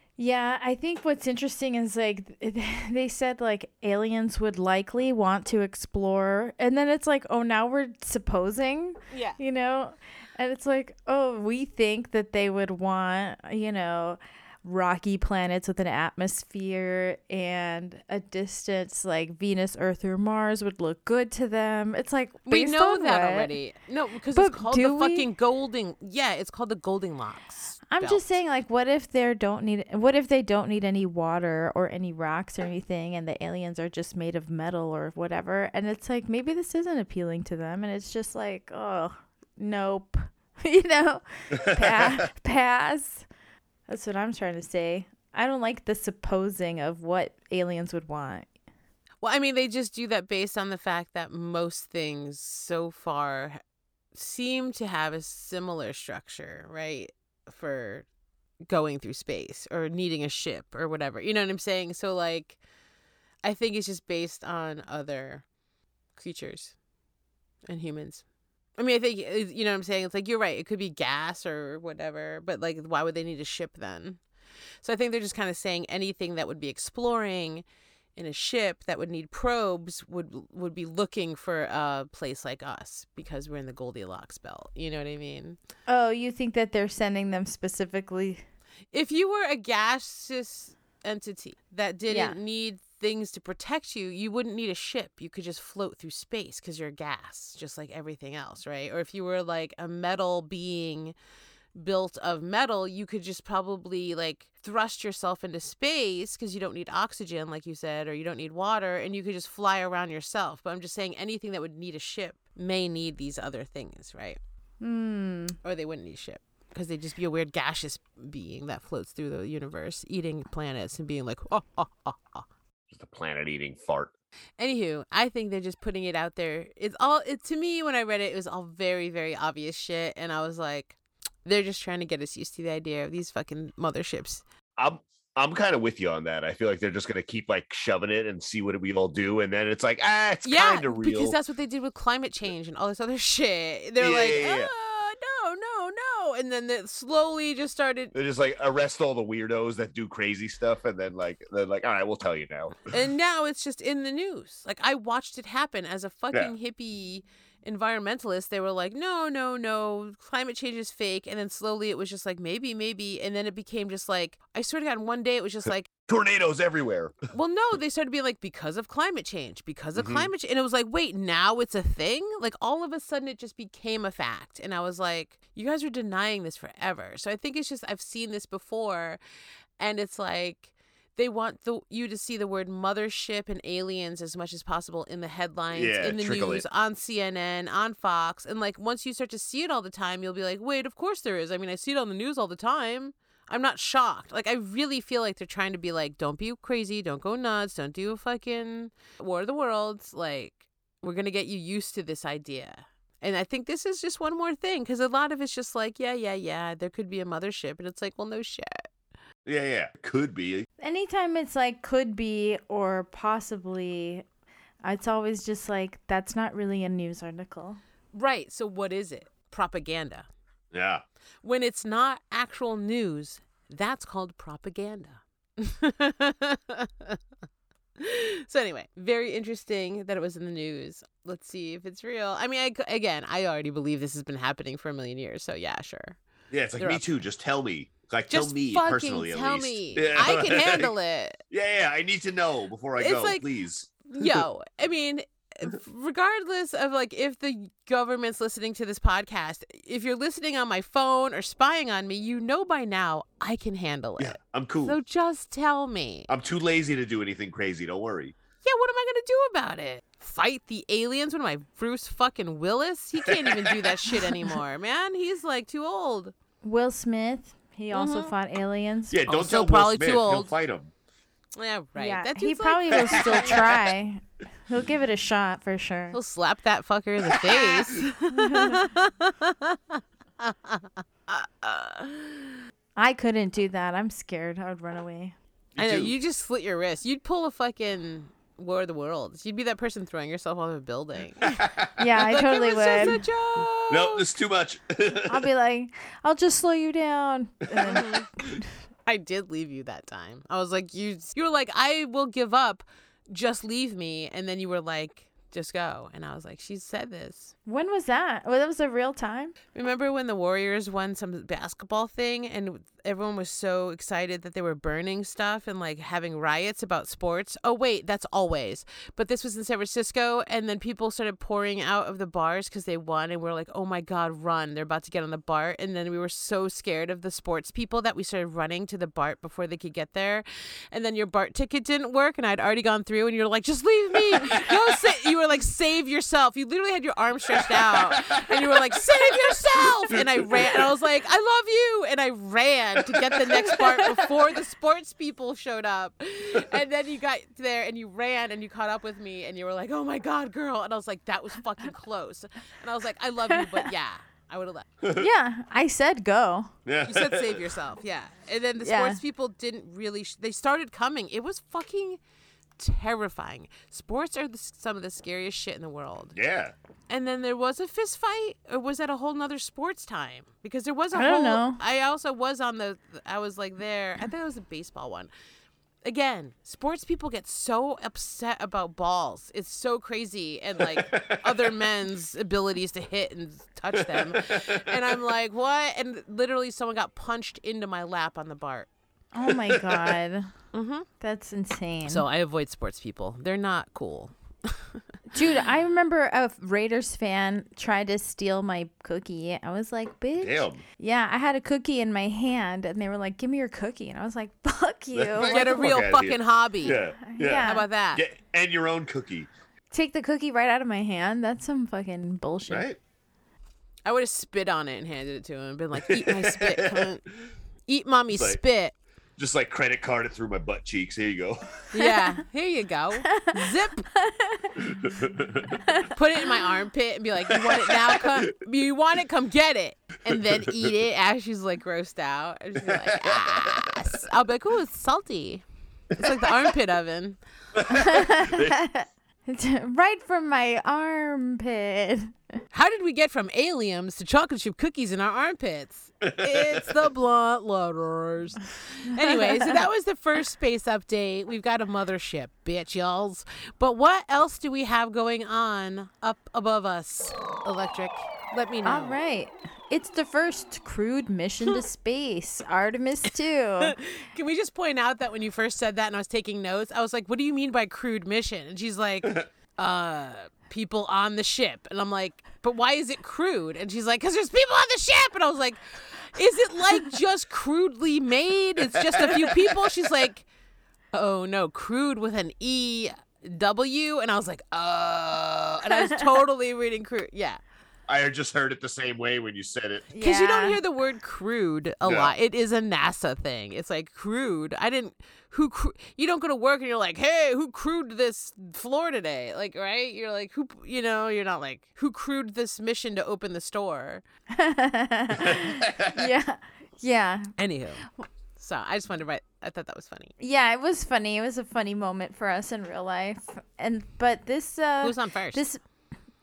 Yeah, I think what's interesting is like they said like aliens would likely want to explore, and then it's like, oh, now we're supposing, Yeah. you know, and it's like, oh, we think that they would want, you know, rocky planets with an atmosphere and a distance like Venus, Earth, or Mars would look good to them. It's like We know that what? already. No, because it's called the we? fucking Golding. Yeah, it's called the Goldilocks. I'm belt. just saying, like, what if they don't need, what if they don't need any water or any rocks or anything, and the aliens are just made of metal or whatever, and it's like maybe this isn't appealing to them, and it's just like, oh, nope, you know, pa- pass. That's what I'm trying to say. I don't like the supposing of what aliens would want. Well, I mean, they just do that based on the fact that most things so far seem to have a similar structure, right? For going through space or needing a ship or whatever. You know what I'm saying? So, like, I think it's just based on other creatures and humans. I mean, I think, uh, you know what I'm saying? It's like, you're right. It could be gas or whatever, but, like, why would they need a ship then? So I think they're just kind of saying anything that would be exploring in a ship that would need probes would would be looking for a place like us because we're in the Goldilocks belt. You know what I mean? Oh, you think that they're sending them specifically? If you were a gaseous entity that didn't Yeah. need things to protect you, you wouldn't need a ship. You could just float through space because you're gas, just like everything else, right? Or if you were like a metal being built of metal, you could just probably like thrust yourself into space because you don't need oxygen, like you said, or you don't need water, and you could just fly around yourself. But I'm just saying anything that would need a ship may need these other things, right? Hmm. Or they wouldn't need a ship because they'd just be a weird gaseous being that floats through the universe, eating planets and being like, oh, oh, oh, oh. Just a planet eating fart. Anywho, I think they're just putting it out there. It's all it to me when I read it, it was all very, very obvious shit, and I was like, they're just trying to get us used to the idea of these fucking motherships. I'm I'm kind of with you on that. I feel like they're just gonna keep like shoving it and see what we all do, and then it's like ah, it's yeah, kind of real. because that's what they did with climate change and all this other shit. They're Yeah, like, yeah, yeah. oh, no, no, no, and then it slowly just started. They're just like arrest all the weirdos that do crazy stuff, and then like they're like, all right, we'll tell you now. and now it's just in the news. Like I watched it happen as a fucking hippie environmentalist. They were like, no, no, no, climate change is fake. And then slowly it was just like, maybe, maybe. And then it became just like, I swear to God, one day it was just like, Tornadoes everywhere. well, no, they started being like, because of climate change, because of Mhm. climate change. And it was like, wait, now it's a thing? Like all of a sudden it just became a fact. And I was like, you guys are denying this forever. So I think it's just, I've seen this before. And it's like, they want the, you to see the word mothership and aliens as much as possible in the headlines, Yeah, in the news, it. on CNN, on Fox. And like once you start to see it all the time, you'll be like, wait, of course there is. I mean, I see it on the news all the time. I'm not shocked. Like I really feel like they're trying to be like, don't be crazy, don't go nuts, don't do a fucking War of the Worlds. Like we're gonna get you used to this idea And I think this is just one more thing because a lot of it's just like, yeah, yeah, yeah, there could be a mothership. And it's like, well, no shit. Yeah, yeah. Could be. Anytime it's like could be or possibly, it's always just like that's not really a news article. Right. So what is it? Propaganda. Yeah. When it's not actual news, that's called propaganda. so anyway, very interesting that it was in the news. Let's see if it's real. I mean, I, c- again, I already believe this has been happening for a million years. So yeah, sure. Yeah, it's like They're me up. too. Just tell me. Like Just tell me personally tell at least. me. Yeah. I can handle it. Yeah, yeah. I need to know before I It's go, like- please. Yo, I mean, eh, regardless of like if the government's listening to this podcast, if you're listening on my phone or spying on me, you know by now I can handle it. Yeah. I'm cool. So just tell me. I'm too lazy to do anything crazy. Don't worry. Yeah, what am I gonna do about it? Fight the aliens? What am I, Bruce fucking Willis? He can't even do that shit anymore, man. He's like too old. Will Smith, he also Mhm. fought aliens. Yeah, don't Also tell Will probably Smith. too He'll fight him. Yeah, right. Yeah, That he probably like, will still try. He'll give it a shot for sure. He'll slap that fucker in the face. I couldn't do that. I'm scared. I would run away. Me I know too. you just slit your wrist. You'd pull a fucking War of the Worlds. You'd be that person throwing yourself off a building. Yeah, I Like, totally it was just a would. joke. No, this is too much. I'll be like, I'll just slow you down. I did leave you that time. I was like, you. You were like, I will give up. Just leave me. And then you were like, just go. And I was like, she said this. When was that? Oh, that was a real time. Remember when the Warriors won some basketball thing and everyone was so excited that they were burning stuff and like having riots about sports? Oh, wait, that's always. But this was in San Francisco and then people started pouring out of the bars because they won and we are like, oh my God, run. They're about to get on the BART. And then we were so scared of the sports people that we started running to the BART before they could get there. And then your BART ticket didn't work and I'd already gone through and you're like, just leave me. You were like, save yourself. You literally had your arm out and you were like, save yourself. And I ran and I was like, I love you. And I ran to get the next BART before the sports people showed up. And then you got there and you ran and you caught up with me and you were like, oh my God, girl. And I was like, that was fucking close. And I was like, I love you, but yeah. I would have left. Yeah, I said go. yeah. You said save yourself, yeah. And then the Yeah. sports people didn't really. Sh- they started coming. It was fucking terrifying. Sports are the, some of the scariest shit in the world. Yeah. And then there was a fist fight, or was that a whole nother sports time? Because there was a I whole. don't know. I also was on the. I was like there. I think it was a baseball one. Again, sports people get so upset about balls. It's so crazy, and like other men's abilities to hit and touch them. And I'm like, what? And literally, someone got punched into my lap on the BART. Oh my god, Mm-hmm. that's insane. So I avoid sports people. They're not cool. Dude, I remember a Raiders fan tried to steal my cookie. I was like, bitch. Damn. Yeah, I had a cookie in my hand, and they were like, "Give me your cookie," and I was like, "Fuck you." Get Get a real fuck fucking hobby. Yeah. Yeah. Yeah. How about that? Get, and your own cookie, Take the cookie right out of my hand. That's some fucking bullshit. right? I would have spit on it and handed it to him and been like, eat my spit, cunt. Eat mommy's Like- spit. Just like credit card it through my butt cheeks. Here you go. Yeah, here you go. Zip. Put it in my armpit and be like, you want it now? Come, you want it? Come get it. And then eat it as she's like grossed out. And she's like, ah. I'll be like, ooh, it's salty. It's like the armpit oven. right from my armpit. How did we get from aliens to chocolate chip cookies in our armpits? It's the blunt letters. Anyway, so that was the first space update. We've got a mothership, bitch, y'alls. But what else do we have going on up above us, Electric? Let me know. All right. It's the first crewed mission to space, Artemis 2. Can we just point out that when you first said that and I was taking notes, I was like, what do you mean by crude mission? And she's like, uh, people on the ship. And I'm like, but why is it crude? And she's like, because there's people on the ship. And I was like, is it like just crudely made? It's just a few people? She's like, oh no, crude with an E W. And I was like, oh. And I was totally reading crude. Yeah. I just heard it the same way when you said it. Because you don't hear the word crude a No. lot. It is a NASA thing. It's like crude. I didn't. Who? Cru- you don't go to work and you're like, hey, who crewed this floor today? Like, right? You're like, who? You know, you're not like, who crewed this mission to open the store? yeah. Yeah. Anywho, so I just wanted to write. I thought that was funny. Yeah, it was funny. It was a funny moment for us in real life. And but this uh Who's on first? this